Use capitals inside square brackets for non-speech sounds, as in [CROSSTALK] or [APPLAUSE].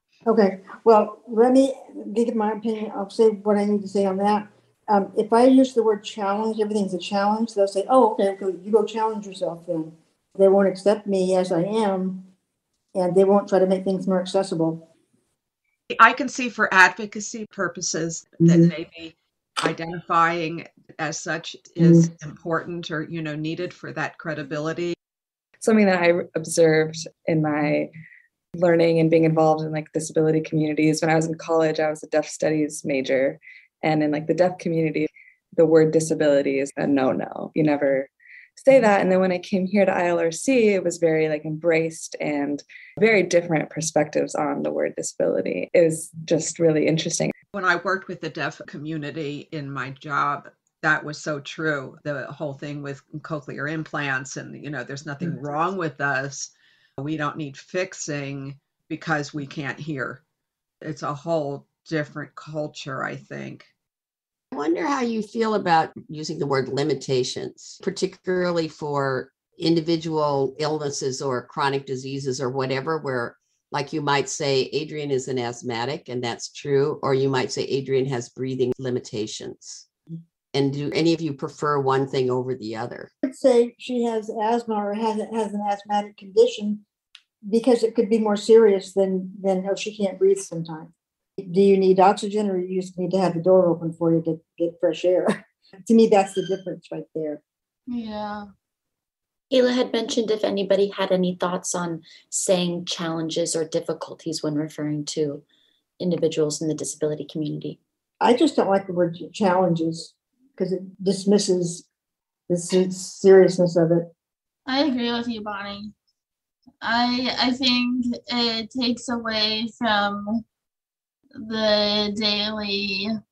Okay, well, let me give my opinion. I'll say what I need to say on that. Um, if I use the word challenge, everything's a challenge. They'll say, "Oh, okay, okay, you go challenge yourself." Then they won't accept me as I am, and they won't try to make things more accessible. I can see for advocacy purposes that maybe identifying as such is important or you know needed for that credibility. something that I observed in my learning and being involved in like disability communities. When I was in college, I was a deaf studies major. And in like the deaf community, the word disability is a no-no. You never say that. And then when I came here to ILRC, it was very like embraced and very different perspectives on the word disability. It was just really interesting. When I worked with the deaf community in my job, that was so true. The whole thing with cochlear implants, and you know, there's nothing mm. wrong with us. We don't need fixing because we can't hear. It's a whole different culture, I think. I wonder how you feel about using the word limitations, particularly for individual illnesses or chronic diseases or whatever, where, like, you might say Adrienne is an asthmatic, and that's true, or you might say Adrienne has breathing limitations. And do any of you prefer one thing over the other? I'd say she has asthma or has has an asthmatic condition because it could be more serious than than oh she can't breathe sometimes. Do you need oxygen or you just need to have the door open for you to get fresh air? [LAUGHS] to me, that's the difference right there. Yeah. Ayla had mentioned if anybody had any thoughts on saying challenges or difficulties when referring to individuals in the disability community. I just don't like the word challenges because it dismisses the seriousness of it. I agree with you, Bonnie. I I think it takes away from the daily